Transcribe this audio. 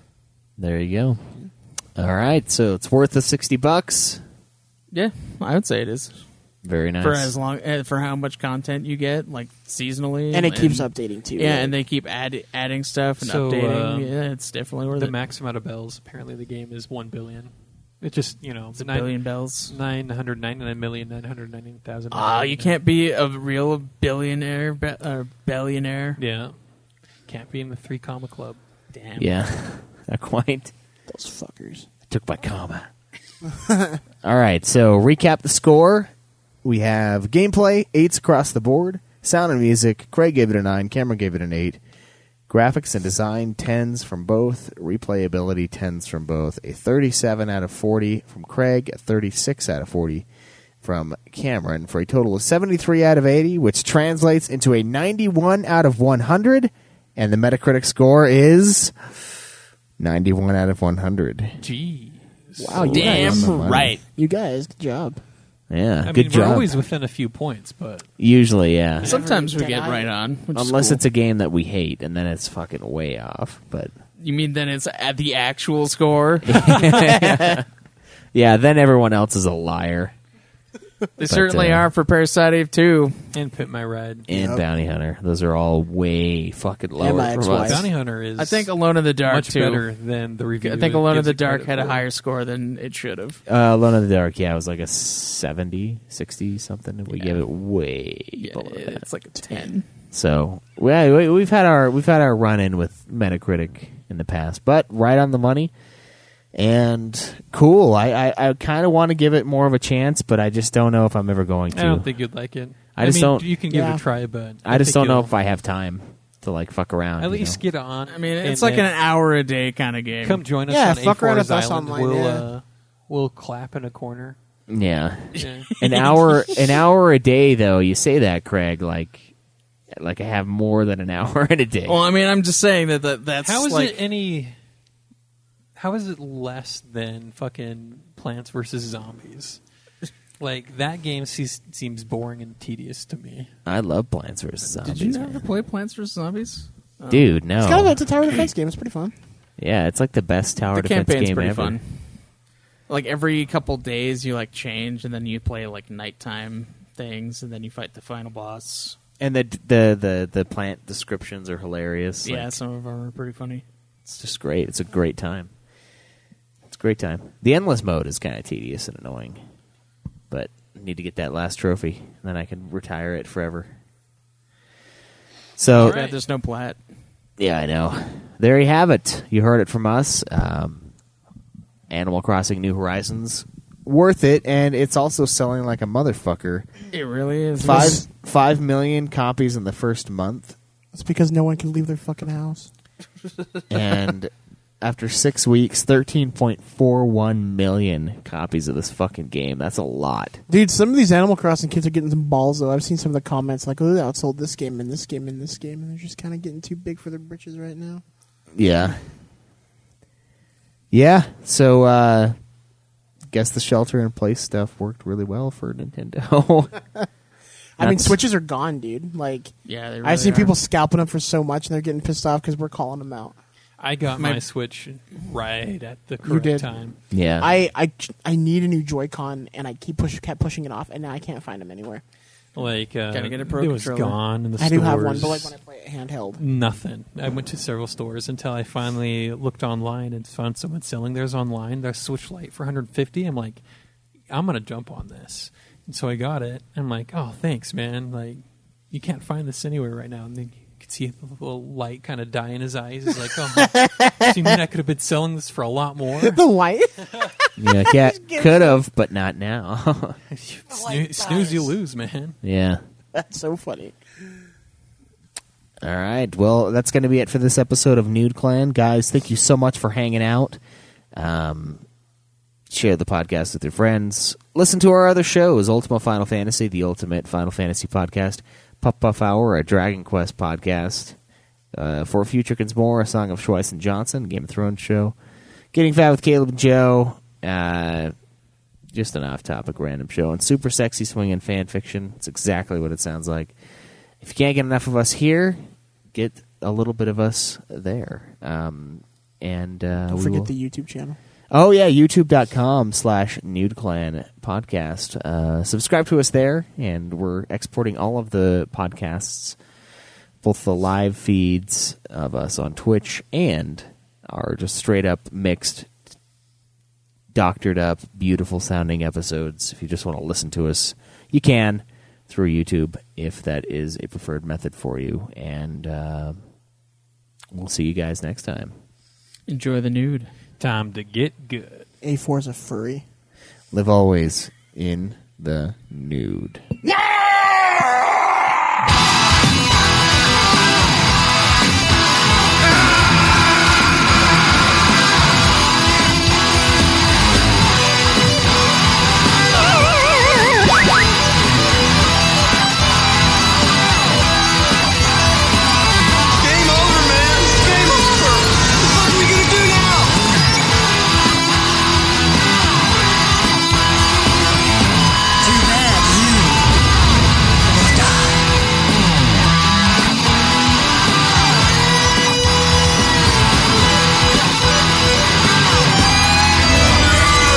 There you go. All right. So it's worth the sixty bucks. Yeah, I would say it is Very nice. for as long uh, for how much content you get like seasonally, And it keeps updating too. Yeah, and they keep add, adding stuff and So, updating. um, yeah, it's definitely worth the it. max amount of bells apparently the game is 1 billion it just you know it's a billion bells. 999,999,000 Ah, you can't be a real billionaire be- or billionaire. yeah can't be in the three comma club Damn. yeah. Not quite. those fuckers. Took my comma. All right. So recap the score. We have gameplay eights across the board. Sound and music. Craig gave it a nine. Cameron gave it an eight. Graphics and design tens from both. Replayability tens from both. A thirty-seven out of forty from Craig. A thirty-six out of forty from Cameron for a total of seventy-three out of eighty, which translates into a ninety-one out of one hundred. And the Metacritic score is ninety-one out of one hundred. gee Oh, Wow, you guys, Damn right. you guys, good job. Yeah, i good mean job. we're always within a few points but Usually, yeah. Sometimes we Never get did I. right on, which is Unless cool. it's a game that we hate, and then it's fucking way off. But you mean then it's at the actual score. yeah, then everyone else is a liar. they certainly uh, are for Parasite Eve too. and pit my ride And Bounty Hunter, those are all way fucking lower. my from ex-wife. us. bounty hunter is I think Alone in the Dark much too. better than the review I think Alone in gives the it Dark credit had a for. higher score than it should have. Uh, Alone in the Dark, yeah, it was like a 70, 60 something. and We gave it way Yeah, below that. it's like a ten. So yeah, we, we've had our we've had our run in with Metacritic in the past, but right on the money and cool. I I, I kind of want to give it more of a chance, but I just don't know if I'm ever going to. i don't think you'd like it I just mean, don't- you can give it Yeah. a try but I just think don't know you'll- if I have time to like fuck around. At you least know? get on. I mean, it's and like an then hour a day kind of game. Come join us Yeah, on fuck around A4's with us Island. online, we'll, yeah. uh, we'll clap in a corner. yeah, Yeah. an hour an hour a day though. You say that, Craig? Like, like I have more than an hour in a day. Well, I mean, I'm just saying that, that that's How is like it any? How is it less than fucking Plants vs Zombies? Like that game sees, seems boring and tedious to me. I love Plants vs Zombies. Did you never man. play Plants vs Zombies? Dude, no. It's kind of it's a tower defense game. It's pretty fun. yeah, it's like the best tower The defense campaign's game pretty ever. fun. Like every couple days, you like change, and then you play like nighttime things, and then you fight the final boss. And the the the the plant descriptions are hilarious. yeah, Like, some of them are pretty funny. it's just great. It's a great time. It's a great time. The endless mode is kind of tedious and annoying, but I need to get that last trophy, and then I can retire it forever. So Too bad there's no plat. Yeah, I know. There you have it. You heard it from us. Um, Animal Crossing New Horizons. Worth it, and it's also selling like a motherfucker. It really is Five five million copies in the first month, It's because no one can leave their fucking house. and after six weeks, thirteen point four one million copies of this fucking game. That's a lot. Dude, some of these Animal Crossing kids are getting some balls though. I've seen some of the comments like, "Oh, they outsold this game and this game and this game," and they're just kind of getting too big for their britches right now. Yeah. Yeah. So, uh, guess the shelter in place stuff worked really well for Nintendo. I mean, That's- switches are gone, dude. Like, Yeah, they I've really seen are. people scalping them for so much, and they're getting pissed off because we're calling them out. I got my, Switch right at the correct did. time. yeah. I, I, I need a new Joy-Con, and I keep push kept pushing it off, and now I can't find them anywhere. Like uh, Gotta get a pro it was controller. gone in the I do have one, but stores. like when I play it handheld, Nothing. I went to several stores until I finally looked online and found someone selling theirs online. Their Switch Lite for 150. I'm like, I'm gonna jump on this. And so I got it. I'm like, oh, thanks, man. Like, you can't find this anywhere right now. And then you could see the little light kind of die in his eyes. He's like, oh, so you mean I could have been selling this for a lot more? the light. Yeah, yeah could have, but not now. Snoo- snooze, you lose, man. yeah. That's so funny. All right. Well, that's going to be it for this episode of Nude Clan, guys. Thank you so much for hanging out. Um, share the podcast with your friends. Listen to our other shows: Ultima Final Fantasy, the Ultimate Final Fantasy Podcast, Puff Puff Hour, a Dragon Quest podcast, uh, For Future More, a Song of Schweiss and Johnson, Game of Thrones show, Getting Fat with Caleb and Joe. Uh, just an off-topic random show and super sexy swinging fan fiction. It's exactly what it sounds like. If you can't get enough of us here, get a little bit of us there. Um, and uh, Don't we forget will- the YouTube channel. Oh yeah, youtube.com slash nude clan podcast. Uh, subscribe to us there and we're exporting all of the podcasts, both the live feeds of us on Twitch and our just straight up mixed doctored up, beautiful sounding episodes. If you just want to listen to us, you can through YouTube if that is a preferred method for you. And uh, we'll see you guys next time. Enjoy the nude. Time to get good. A4 is a furry. Live always in the nude. Game over, man. It's game over. What the fuck are we gonna do now? Too bad you will die.